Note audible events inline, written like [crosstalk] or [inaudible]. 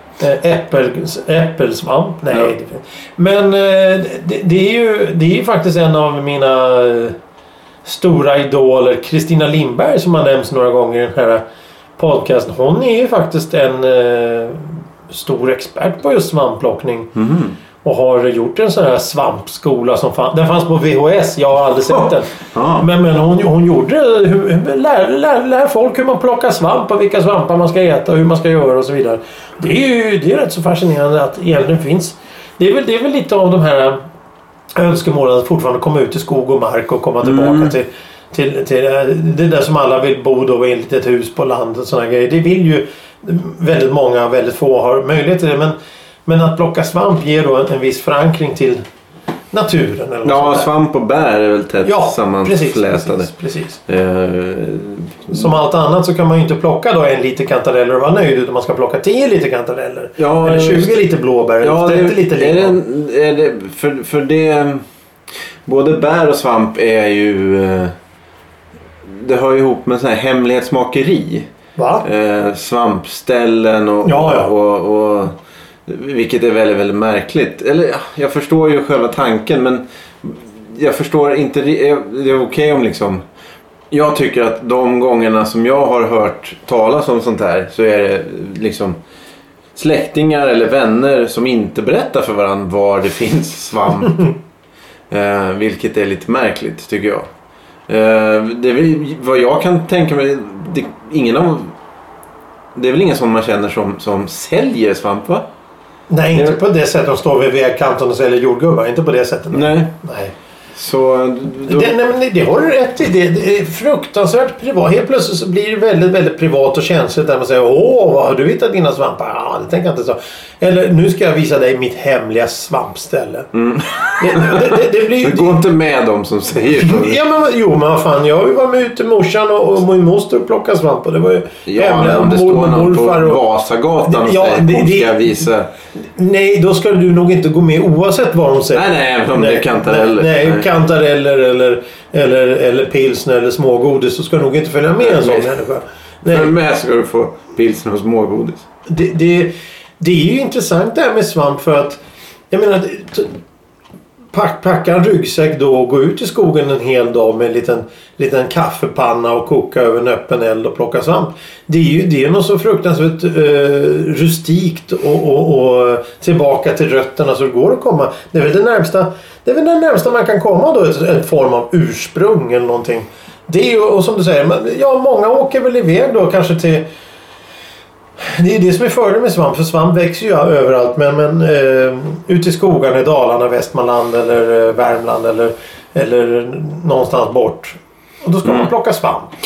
Eh, Äppel, äppelsvamp? Nej. Ja. det- Men eh, det, det, är ju, det är ju faktiskt en av mina eh, stora idoler, Kristina Lindberg, som har nämnts några gånger i den här podcasten. Hon är ju faktiskt en eh, stor expert på just svampplockning. Mhm. Och har gjort en sån här svampskola som fann, den fanns på VHS. Jag har aldrig sett den. Ja. Men, men hon, hon gjorde hur, hur- lär, lär, lär folk hur man plockar svamp och vilka svampar man ska äta och hur man ska göra och så vidare. Det är ju det är rätt så fascinerande att egentligen finns Det är väl, det är väl lite av de här önskemålen att fortfarande komma ut i skog och mark och komma tillbaka Mm. till, till, till eh, det där som alla vill bo då i ett litet hus på landet och sådana grejer. Det vill ju väldigt många, väldigt få har möjlighet till det. Men, men att plocka svamp ger då en, en viss förankring till naturen. Eller något Ja, sånt där. svamp och bär är väl tätt ja, sammanflätade. Precis, precis. Eh, Som allt annat så kan man ju inte plocka då en liter kantareller och vara nöjd utan man ska plocka 10 liter kantareller. Ja, eller 20 just det. liter blåbär Ja, eller 30 liter är det, lingon. en- är det, för, för det... mm, Både bär och svamp är ju... eh, Det hör ju ihop med sån här hemlighetsmakeri. Va? Eh, svampställen och, Ja, ja. och, och... Vilket är väldigt, väldigt märkligt. Eller ja, jag förstår ju själva tanken men jag förstår inte... ri- eh, Det är okej om liksom... Jag tycker att de gångerna som jag har hört talas om sånt här så är det liksom släktingar eller vänner som inte berättar för varandra var det finns [laughs] svamp. eh, vilket är lite märkligt tycker jag. Eh, det är väl vad jag kan tänka mig. Det, ingen av, det är väl ingen som man känner som, som säljer svamp va? Nej, inte det- på det sättet. De står vid vägkanten och säljer jordgubbar. Inte på det sättet. Nej. Nej. Så... Då, Det, nej, men det- det har du rätt i. Det, det är fruktansvärt privat. Helt plötsligt så blir det väldigt, väldigt privat och känsligt. Där man säger Åh, vad har du hittat dina svampar? Ja, det tänker jag inte så. Eller nu ska jag visa dig mitt hemliga svampställe. Det, det, det, det blir ju... Mm. det går inte med dem som säger så. Ja, men, vad- jo, men vad fan. Jag var med ute med morsan och, och min moster och plockade svamp. Och det var ju Ja, men om det står någon på Vasagatan och Ja, säger det- "Kom, ska det- jag visa. Nej, då skulle du nog inte gå med oavsett vad de säger. Nej, nej, även om det är kantareller. Nej, nej, Nej. kantareller eller, eller, eller pilsner eller smågodis så ska du nog inte följa med en sån Nej. människa. Nej, Men med ska du få pilsner och smågodis. det, det, det är ju intressant det här med svamp för att jag menar det- t- pack, packa en ryggsäck då och gå ut i skogen en hel dag med en liten, liten kaffepanna och koka över en öppen eld och plocka svamp. Det är ju det är något så fruktansvärt eh, rustikt och, och, och tillbaka till rötterna så det går att komma. Det är väl det närmsta, det är väl det närmsta man kan komma då, ett, en form av ursprung eller någonting. Det är ju, och som du säger, men, ja många åker väl iväg då kanske till det är det som är fördelen med svamp. För svamp växer ju överallt. Men, men eh, ute i skogarna i Dalarna, Västmanland eller eh, Värmland eller, eller någonstans bort. Och då ska man plocka svamp.